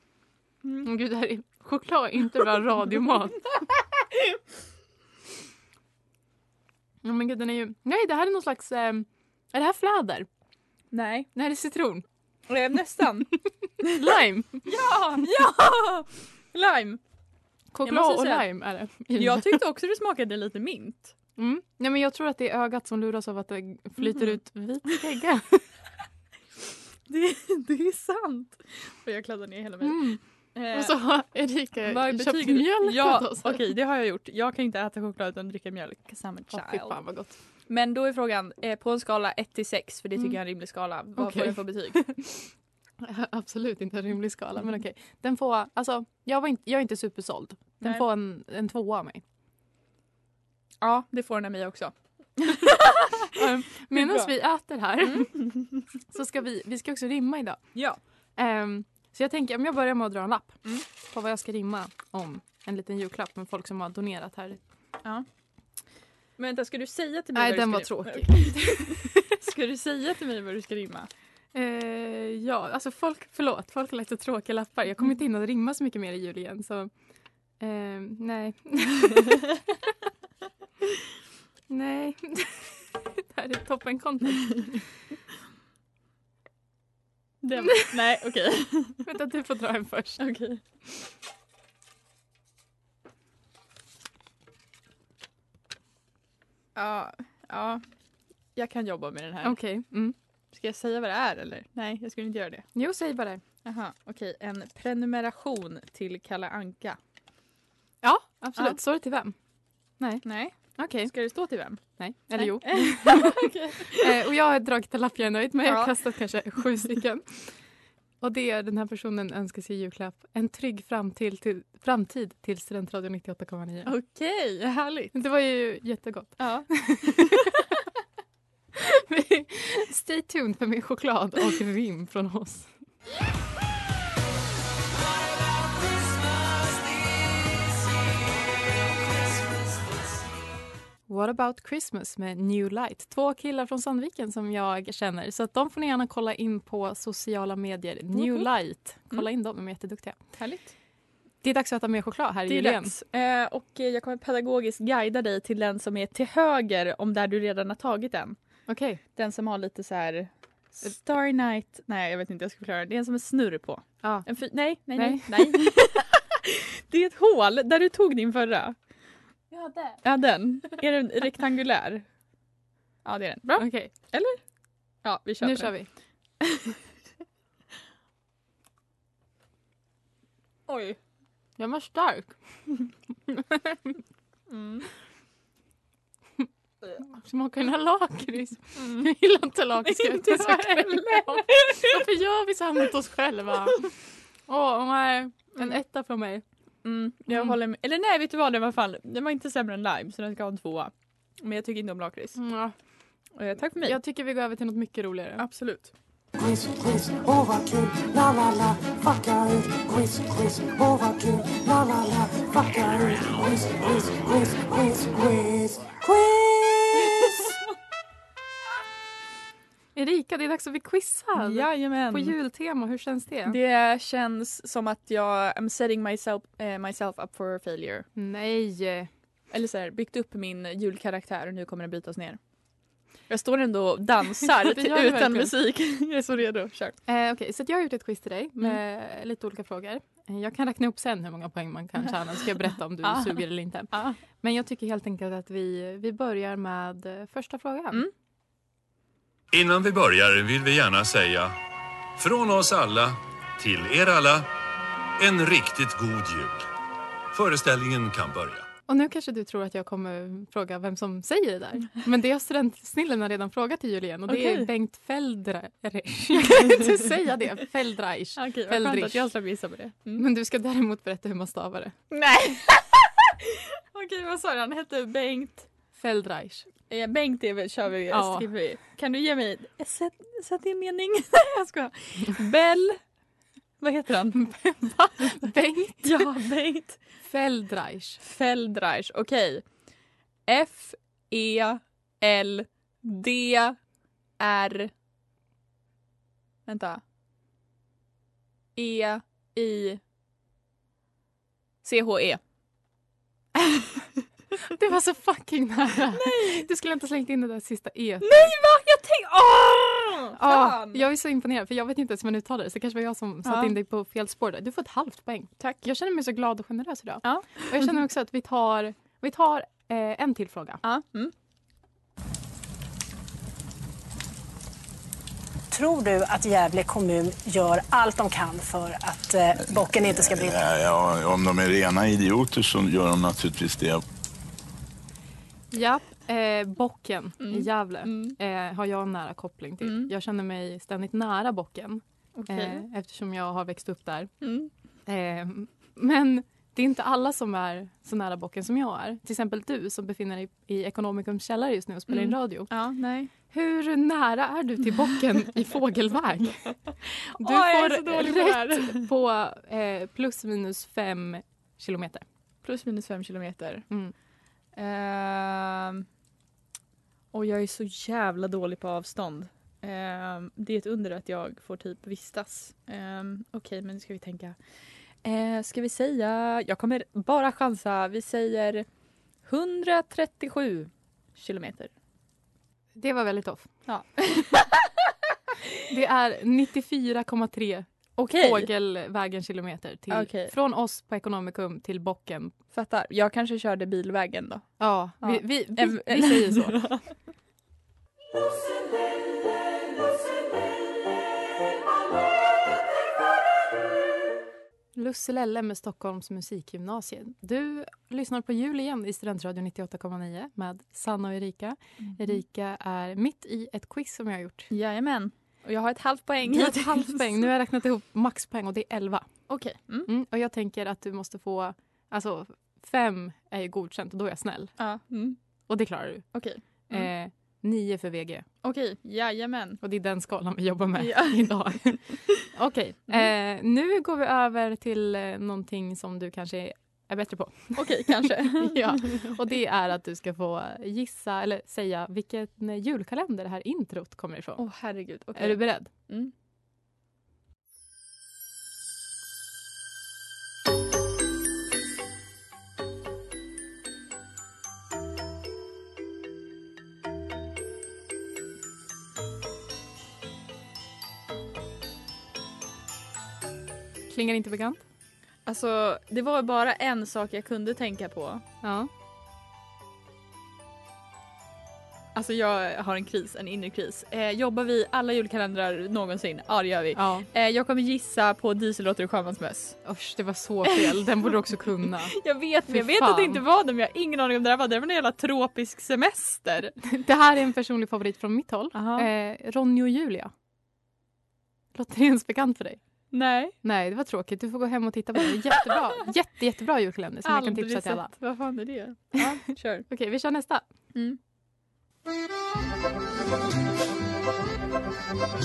Mm. Men Gud, det här är... choklad är inte bra radiomat. Ja, men gud, den är ju... Nej, det här är någon slags... Eh... Är det här fläder? Nej. Nej, det är citron. Eh, Nästan. Lime. ja! Ja! Lime. Jag Choklad måste och säga- lime är det. Jag tyckte också det smakade lite mint. Mm. Nej, men jag tror att det är ögat som luras av att det flyter Mhm. ut vit gegga. Det, det är sant. Och jag kladdar ner hela mig. Mm. Eh, Och så har Erika vad köpt betyder- mjölk åt Ja, oss. okej det har jag gjort. Jag kan inte äta choklad utan dricka mjölk. 'Cause I'm a Åh, fy fan child. vad gott. Men då är frågan, eh, på en skala 1 till 6, för det tycker Mm. jag är en rimlig skala, vad Okej. får den för betyg? Absolut inte en rimlig skala men okej. Den får, alltså jag, var inte, jag är inte supersåld. Den Nej. får en, en tvåa av mig. Ja, det får den av mig också. Medan bra. Mm. vi äter här så ska vi, vi ska också rimma idag. Ja. Ehm, så jag tänker om jag börjar med att dra en lapp Mm. på vad jag ska rimma om. En liten julklapp med folk som har donerat här. Men vänta, ska du säga till mig Nej vad du den ska var rimma? tråkig. Ska du säga till mig vad du ska rimma? Eh, ja, alltså folk, förlåt, folk har lagt så tråkiga lappar. Jag kommer inte hinna rimma så mycket mer i jul igen så eh, nej. nej. det här är toppen content. Den, nej, okej. Vänta, du får dra en först. Okej. Ja, ja. Jag kan jobba med den här. Okej. Mm. Ska jag säga vad det är eller? Nej, jag skulle inte göra det. Jo, säg bara det. Aha, okej. En prenumeration till Kalle Anka. Ja, absolut. Ja. Står det till vem? Nej. Okej. Ska det stå till vem? Nej, eller Nej. jo. Okej. Eh, och jag har dragit en lapp jag är nöjd med. Jag har Ja. kastat kanske sju stycken. Och det är den här personen önskar sig i julklapp. En trygg framtid till, framtid till Studentradion 98,9. Okej, härligt. Det var ju jättegott. Ja. Stay tuned för mer choklad och rim från oss. What about Christmas med New Light. Två killar från Sandviken som jag känner. Så att de får ni gärna kolla in på sociala medier. New Mhm. Light. Kolla in dem, de är jätteduktiga. Härligt. Det är dags att äta mer choklad här i Det är julen. dags. Eh, och eh, jag kommer pedagogiskt guida dig till den som är till höger om där du redan har tagit den. Okej. Den som har lite så här Starry Night. Nej, jag vet inte jag ska förklara. Det är en som är snurr på. Ja. En fy- nej, nej, nej. nej. det är ett hål där du tog din förra. Ja, det. Ja, den. Är den rektangulär? Ja, det är den. Bra. Okej, Ja, vi kör. nu på kör den. vi. Oj. Jag var stark. Mm. Smakar den här lakrits? Jag gillar inte lakrits. ska Mm. jag Inte jag säga själv. heller. Varför gör vi så här mot oss själva? Åh nej, en etta från mig. Mm, jag Mm. håller med. Eller nej, vet du vad? Den var, fan, den var inte sämre än lime så den ska ha en tvåa. Men jag tycker inte om lakrits. Ja. Eh, tack för mig. Mm. Jag tycker vi går över till något mycket roligare. Absolut. Quiz, quiz, åh vad kul, la la la, fucka ut. Quiz, quiz, åh vad kul, la la la, fucka ut. Quiz, quiz, quiz, quiz, quiz, quiz. Erika, det är dags att bli quizad. Jajamän. Alltså. På jultema, hur känns det? Det känns som att jag I'm setting myself, eh, myself up for failure. Nej. Eller så här, byggt upp min julkaraktär och nu kommer den brytas ner. Jag står ändå och dansar Det till, gör du utan verkligen. musik. jag är så redo. Kör. Eh, Okej, så att jag har gjort ett quiz till dig med lite olika frågor. Eh, Jag kan räkna upp sen hur många poäng man kan tjäna så ska jag berätta om du Ah. suger eller inte. Ah. Men jag tycker helt enkelt att vi, vi börjar med eh, första frågan. Mm. Innan vi börjar vill vi gärna säga från oss alla till er alla en riktigt god jul. Föreställningen kan börja. Och nu kanske du tror att jag kommer fråga vem som säger det där. Men det har studentsnillen redan frågat till Julien och det är Okej. Bengt Feldreich. Jag kan inte säga det, Feldreich. Okej, vad skönt att jag slapp gissa på det. Men du ska däremot berätta hur man stavar det. Mm. Nej! Okej, vad sa du? Han hette Bengt. Feldreich. Eh, Bengt är väl, kör vi, Ja. skriver vi. Kan du ge mig, sätt, sätt din mening. jag skojar. Bell. Vad heter han? Bengt ja, Bengt. Feldreich. Feldreich. Okej. F E L D R Vänta. E I C H E. Det var så fucking nära. Nej. Du skulle inte ha slängt in det där sista e. Nej va? Jag tänkte... Åh! Ah, Fan! jag är så imponerad för jag vet inte ens hur man uttalar det. Så det kanske var jag som satte Ja. in dig på fel spår där. Du får ett halvt poäng. Tack. Jag känner mig så glad och generös idag. Ja. Och jag känner också att vi tar, vi tar Eh, en till fråga. Ja, mm. Tror du att Gävle kommun gör allt de kan för att eh, bocken inte ska brinna? Ja, ja, om de är rena idioter så gör de naturligtvis det. Ja, eh, bocken Mm. i Gävle eh, har jag en nära koppling till. Jag känner mig ständigt nära bocken Okej. eh, eftersom jag har växt upp där. Mm. Eh, men det är inte alla som är så nära bocken som jag är. Till exempel du som befinner dig i Ekonomikums källare just nu och spelar Mm. in radio. Ja, nej. Hur nära är du till bocken i fågelväg? Du Åh, jag är så får dålig på det här. rätt på eh, plus minus fem kilometer. Plus minus fem kilometer. Mm. Ehm, och jag är så jävla dålig på avstånd. Ehm, det är ett under att jag får typ vistas. Ehm, Okej, men nu ska vi tänka. Uh, ska vi säga, jag kommer bara chansa, vi säger 137 kilometer. Det var väldigt off. Ja. Det är 94,3 Okej, fågelvägen kilometer till, Okej. från oss på Ekonomikum till bocken. fattar. Jag kanske körde bilvägen då. Ehm, Ja, Ja. Vi, vi, vi, vi säger så. Lusselelle med Stockholms musikgymnasium. Du lyssnar på jul igen i Studentradion 98,9 med Sanna och Erika. Mm-hmm. Erika är mitt i ett quiz som jag har gjort. Jajamän. Och jag har ett halvt poäng. Du har ett hittills. halvt poäng. Nu har jag räknat ihop maxpoäng och det är 11. Okej. Mm. Mm, och jag tänker att du måste få... Alltså, fem är ju godkänt och då är jag snäll. Ja. Mm. Och det klarar du. Okej. Mm. Eh, nio för VG. Okej, jajamän. Och det är den skalan vi jobbar med Ja. Mm. idag. Okej, eh, nu går vi över till eh, någonting som du kanske är bättre på. Okej, kanske. ja. Och det är att du ska få gissa eller säga vilken julkalender det här introt kommer ifrån. Åh herregud. Okej. Är du beredd? Mm. Klingar inte bekant? Alltså, det var bara en sak jag kunde tänka på. Ja. Alltså jag har en kris, en inre kris. Eh, jobbar vi alla julkalendrar någonsin? Ja det gör vi. ja. Eh, jag kommer gissa på Dieselråttor och sjömansmöss. Usch, det var så fel. Den borde du också kunna. Jag vet men Fy jag vet fan. att det inte var dem. Jag har ingen aning om det här var. Det var en jävla tropisk semester. Det här är en personlig favorit från mitt håll. Aha. Eh, Ronny och Julia. Låter det ens bekant för dig? Nej. Nej, det var tråkigt. Du får gå hem och titta på den. Jättebra, Jätte, jättebra julkalender som jag kan tipsa till alla. sett. Vad fan är det? Ja, kör. Okej, vi kör nästa. Mm.